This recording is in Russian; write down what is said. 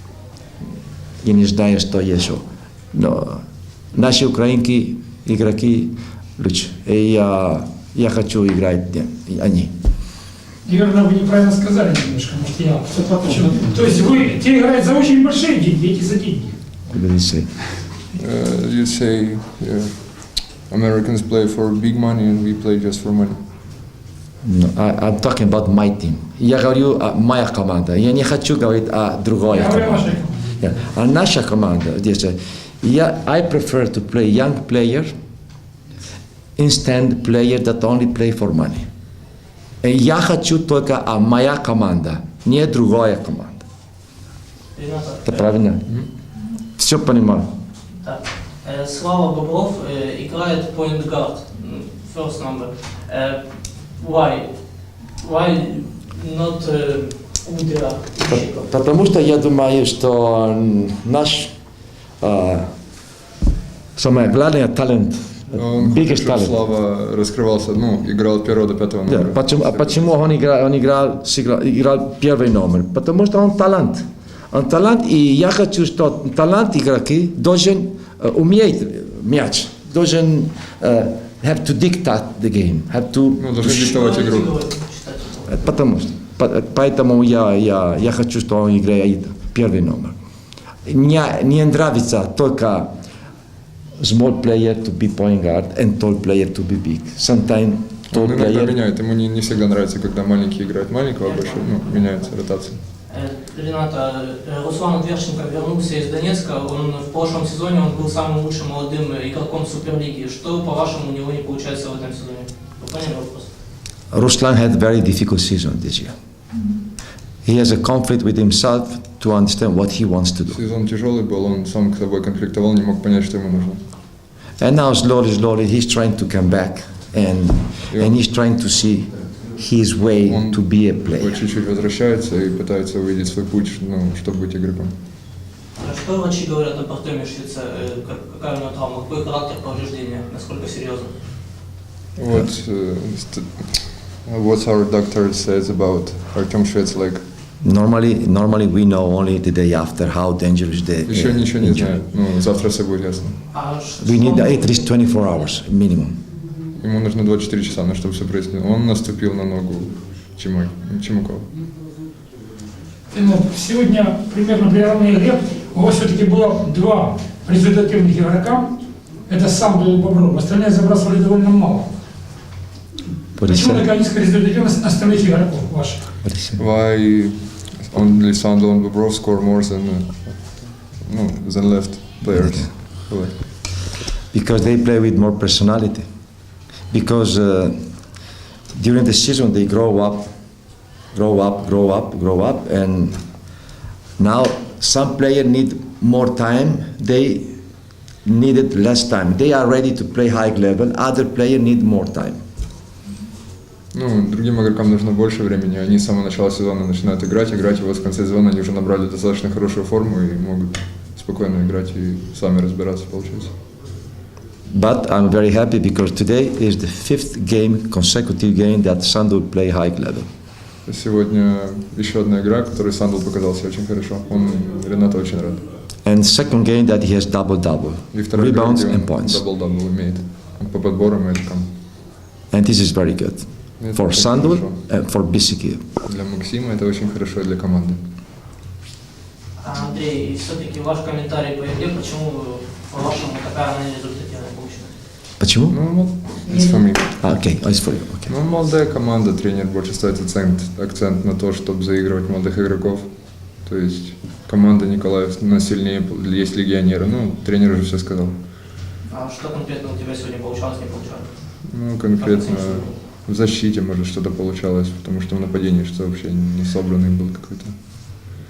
я не знаю, что еще. Но наши украинские игроки лучше. И я, я хочу играть де- они. Наверное, вы неправильно сказали немножко, может, я Почему? То есть вы, те играют за очень большие деньги, эти за деньги. What say? Uh, you say uh, Americans play for big money and we play just for money. No, I, I'm talking about my team. Я говорю о моя команда. Я не хочу говорить о другой Я говорю о команде. вашей команде. Yeah. А наша команда здесь, э, я, I prefer to play young player instead player that only play for money. И я хочу только а моя команда, не другая команда. Рената, Это э, правильно? Все понимаю. Да. Э, Слава Бобров э, играет point guard, м, first number. Э, Why? Why not э, Удера Ищиков? Потому что я думаю, что м, наш а, самое главное талант, Он biggest хочет, чтобы talent. Слава раскрывался, ну, играл от первого до пятого Да, номера. почему, а почему он играл, он играл, сыграл- играл первый номер? Потому что он талант. Он талант, и я хочу, что талант игроки должен э, уметь мяч, должен э, have to dictate the game, have to, Ну, должны диктовать игру. Э, потому что, по- поэтому я, я, я хочу, что он играет первый номер. Мне не нравится только small player to be point guard and tall player to be big. Sometimes tall Он иногда player меняет, ему не, не всегда нравится, когда маленький играет маленького, а большой, ну, меняется ротация. Э, Рената, э, Руслан Верченко вернулся из Донецка. Он в прошлом сезоне он был самым лучшим молодым э, игроком Суперлиги. Что, по-вашему, у него не получается в этом сезоне? Вы поняли вопрос? Ruslan had a very difficult season this year. He has a conflict with himself to understand what he wants to do. Сезон тяжелый был, он сам с собой конфликтовал, не мог понять, что ему нужно. And now slowly, slowly, he's trying to come back and, and he's trying to see his way Он to be a по player. чуть-чуть возвращается и пытается увидеть свой путь, ну, чтобы быть игроком. А Что врачи говорят об Артеме Швеце? Э, как- Какая у него травма? Какой характер повреждения? Насколько серьезно? What, uh, st- what our doctor says about Artem Shvets, like, Normally, normally we know only the day after how dangerous the еще uh, ничего не injury. знает. Ну, завтра все будет ясно. А ш- We need что- at least 24 hours minimum. Ему нужно 24 часа, на чтобы все прояснилось. Он наступил на ногу Чимой, Чимукова. Ну, Сегодня примерно при равной игре у вас все-таки было два результативных игрока. Это сам был Бобров. Остальные забрасывали довольно мало. Почему такая низкая результативность остальных игроков ваших? Why only Sandro and Bobrov score more than, uh, ну, than left players? Because they play with more personality. Because uh, during the season they grow up, grow up, grow up, grow up, and now Some player need more time. They needed less time. They are ready to play high level. Other player need more time. Ну, другим игрокам нужно больше времени. Они с самого начала сезона начинают играть, играть, и вот в конце сезона они уже набрали достаточно хорошую форму и могут спокойно играть и сами разбираться, получается. But I'm very happy because today is the fifth game, consecutive game that Sandur play high level. Сегодня еще одна игра, которой Сандл показал себя очень хорошо. Он Рената очень рад. And second game that he has double-double, И второй игра, rebounds где and он points. дабл-дабл имеет. По подборам и очкам. And this is very good Это for очень Sandur хорошо. and for BCQ. Для Максима это очень хорошо и для команды. А, Андрей, и все-таки ваш комментарий по игре, почему, по-вашему, такая она результативная получилась? Почему? Ну, for me. Ah, okay, oh, it's for you. Okay. Ну, молодая команда, тренер больше ставит акцент, акцент на то, чтобы заигрывать молодых игроков. То есть команда Николаев на сильнее, есть легионеры. Ну, тренер уже все сказал. А что конкретно у тебя сегодня получалось, не получалось? Ну, конкретно в защите, может, что-то получалось, потому что в нападении что вообще не собранный был какой-то.